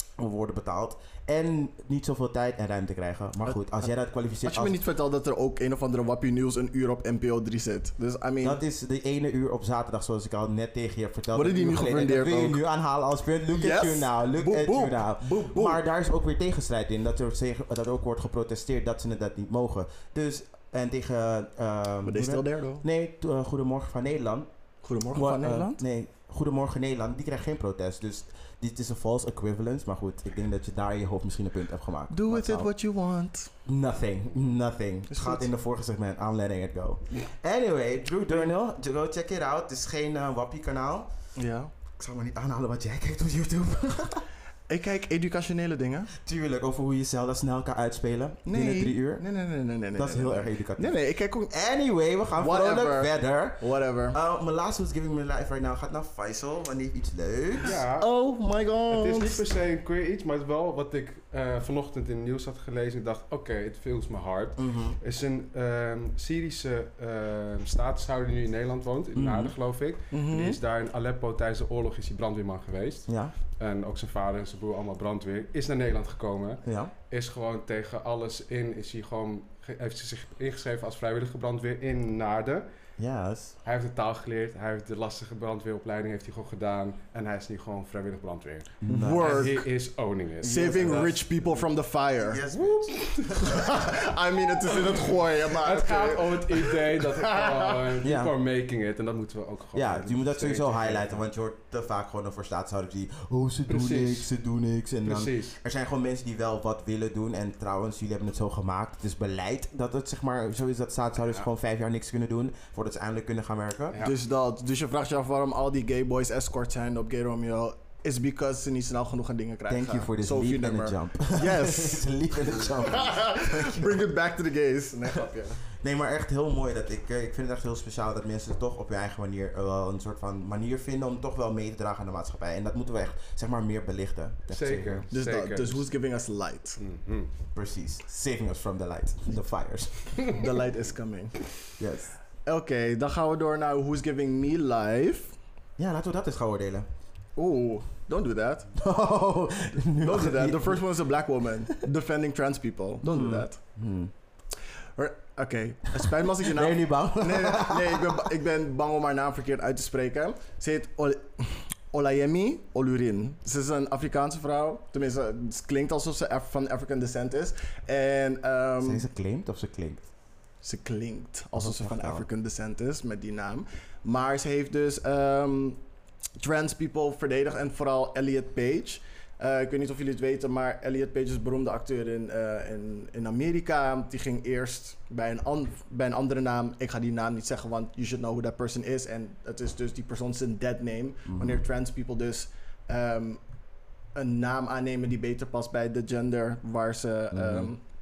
worden betaald en niet zoveel tijd en ruimte krijgen. Maar goed, als jij dat kwalificeert Als je me als- niet vertelt dat er ook een of andere wappie nieuws een uur op NPO 3 zit. Dus, I mean... Dat is de ene uur op zaterdag, zoals ik al net tegen je heb verteld. Worden een die uur nu geleden. En Dat wil gefundeerd je nu aanhalen als punt. Look Yes. at you now, look Boep, at boep. you now. Boep, boep. Maar daar is ook weer tegenstrijd in. Dat er, tegen- dat er ook wordt geprotesteerd dat ze het dat niet mogen. Dus, en tegen... ehm, Maar deze stil derde, hoor. Nee, to- eh, Goedemorgen van Nederland. Goedemorgen Wa- van eh, Nederland. nee, Goedemorgen Nederland. Die krijgt geen protest. Dus dit is een false equivalence. Maar goed, ik denk dat je daar in je hoofd misschien een punt hebt gemaakt. Do Maar with het it zou- what you want. Nothing, nothing. Is Het gaat goed. in de vorige segment. I'm letting it go. Anyway, Drew Durnell, go check it out. Het is geen eh, wappie kanaal. Ja. Ik zal maar niet aanhalen wat jij kijkt op YouTube. Ik kijk educationele dingen. Tuurlijk, over hoe je Zelda snel kan uitspelen. Nee. Binnen drie uur. Nee, nee, nee, nee, nee. dat is nee, heel nee. erg educatief. Nee, nee, ik kijk ook... Anyway, we gaan Whatever. vrolijk verder. Whatever. Eh, mijn laatste Who's Giving Me Life right now gaat naar Faisal, want die heeft iets leuks. Ja. Oh my god. Het is niet per se een queer iets, maar het is wel wat ik eh, vanochtend in het nieuws had gelezen. Ik dacht, oké, it feels my heart. Mhm. is een ehm, Syrische ehm statushouder die nu in Nederland woont, in Mhm. Naarden geloof ik. Mhm. Die is daar in Aleppo tijdens de oorlog is hij brandweerman geweest. Ja, En ook zijn vader en zijn broer allemaal brandweer. Is naar Nederland gekomen. ja. Is gewoon tegen alles in. Is hij gewoon, ge- heeft hij zich ingeschreven als vrijwillige brandweer in Naarden. Yes. Hij heeft de taal geleerd. Hij heeft de lastige brandweeropleiding heeft hij gewoon gedaan. En hij is nu gewoon vrijwillig brandweer. Nice. Word. En Work. he is owning it. Saving Yes, rich people from the fire. Yes, bitch. I mean, het is in het gooien, maar... Het oké. gaat om het idee dat het gewoon, people Ja. are making it. En dat moeten we ook gewoon Ja, je moet dat steeds sowieso herkennen. highlighten, want je hoort te vaak gewoon over staatshouders die... Oh, ze doen Precies. niks, ze doen niks. En dan Precies. Er zijn gewoon mensen die wel wat willen doen. En trouwens, jullie hebben het zo gemaakt. Het is beleid dat het zeg maar zo is dat staatshouders Ja. gewoon vijf jaar niks kunnen doen. Voordat ze eindelijk kunnen gaan werken. Ja. Dus dat. Dus je vraagt je af waarom al die gay boys escort zijn op Gay Romeo. Is because ze niet snel genoeg aan dingen krijgen. Thank you for this Zo leap viel and a nummer. jump. Yes. leap and a jump. Bring it back to the gays. Nee, grapje. Nee, maar echt heel mooi. Dat ik, eh, ik vind het echt heel speciaal dat mensen toch op hun eigen manier eh, wel een soort van manier vinden om toch wel mee te dragen aan de maatschappij. En dat moeten we echt zeg maar meer belichten. Echt Zeker. Dus zeker. dat. Dus who's giving us light? Mhm. Precies. Saving us from the light. The fires. The light is coming. Yes. Oké, dan gaan we door naar Who's Giving Me Life. Ja, laten we dat eens gaan oordelen. Oh, don't do that. Oh, nu Don't mag do het that. niet. The first one is a black woman defending trans people. Don't do Hmm. that. Hmm. Hoor, Oké, het spijt me als ik je naam... Ben je nu bang? Nee, nee, nee, ik, ben, ba- ik ben bang om haar naam verkeerd uit te spreken. Ze heet Ol Olayemi Olurin. Ze is een Afrikaanse vrouw. Tenminste, het klinkt alsof ze Af- van African descent is. En ehm, Zijn ze claimed of ze claimed? ze klinkt alsof ze van Alsof- African descent is met die naam. Maar ze heeft dus ehm, trans people verdedigd en vooral Elliot Page. Eh, ik weet niet of jullie het weten, maar Elliot Page is een beroemde acteur in, eh, in, in Amerika. Die ging eerst bij een, an- bij een andere naam. Ik ga die naam niet zeggen, want you should know who that person is. En het is dus die persoon zijn dead name. Mhm. Wanneer trans people dus ehm, een naam aannemen die beter past bij de gender waar ze. Mhm. ehm,